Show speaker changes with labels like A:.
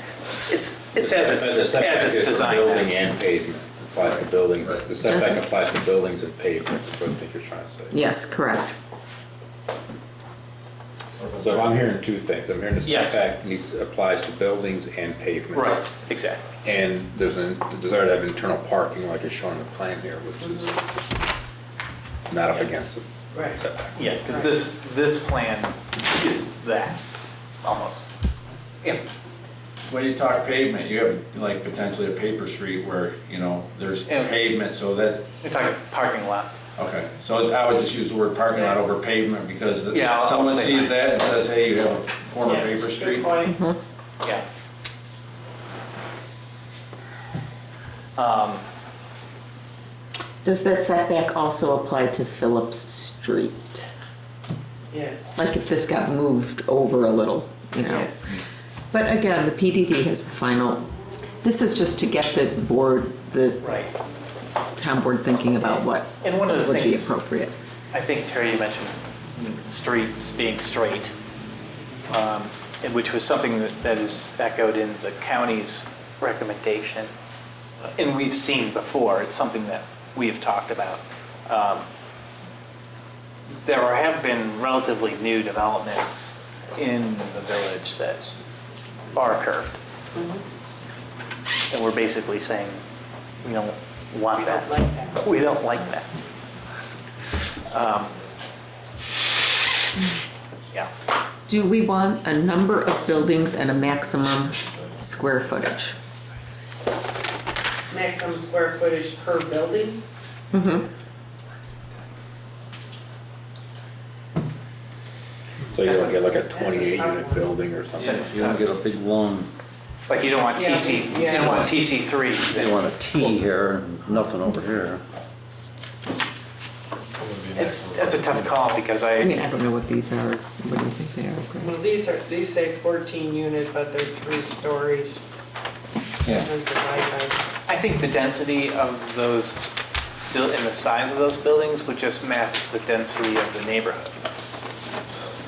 A: it's, it's as it's,
B: But the
A: as
B: setback is
A: it's
B: for
A: designed.
B: Building and pavement applies to buildings. The setback applies to buildings and pavement, is what I think you're trying to say.
C: Yes, correct.
B: So if I'm hearing two things, I'm hearing the
A: Yes.
B: setback needs, applies to buildings and pavements.
A: Right, exactly.
B: And there's a desire to have internal parking like is shown in the plan here, which is not up against the
D: Right.
B: setback.
A: Yeah, because this, this plan is that, almost. Yeah.
E: When you talk pavement, you have like potentially a paper street where, you know, there's
A: Yeah.
E: pavement, so that,
A: You're talking parking lot.
E: okay. So I would just use the word parking lot over pavement because the-
A: Yeah, I'll- I'll
E: someone
A: say
E: sees
A: that.
E: that and says, hey, you have a former
A: Yeah.
E: paper street.
D: Good point.
A: Yeah. Um,
C: Does that setback also apply to Phillips Street?
D: Yes.
C: Like if this got moved over a little, you know?
D: Yes.
C: But again, the PDD has the final, this is just to get the board, the
A: Right.
C: town board thinking about what
A: And one of the
C: would be
A: things-
C: appropriate.
A: I think Terry, you mentioned streets being straight, um, and which was something that that is echoed in the county's recommendation. And we've seen before, it's something that we have talked about. Um, There are- have been relatively new developments in the village that are curved. And we're basically saying, we don't want
D: We don't
A: that.
D: like that.
A: We don't like that. Um, Yeah,
C: Do we want a number of buildings and a maximum square footage?
D: Maximum square footage per building?
B: So you don't get like a 28-unit building or something.
A: That's-
F: You want to get a big long,
A: like you don't want
D: Yeah,
A: TC, you
D: yeah.
A: don't want TC three.
F: you want a T here and nothing over here.
A: It's, that's a tough call because
C: I
A: I,
C: mean, I don't know what these are, what do you think they are? Greg?
D: Well, these are, these say 14 units, but they're three stories.
G: Yeah.
D: And divide by-
A: I think the density of those, buil- and the size of those buildings would just match the density of the neighborhood.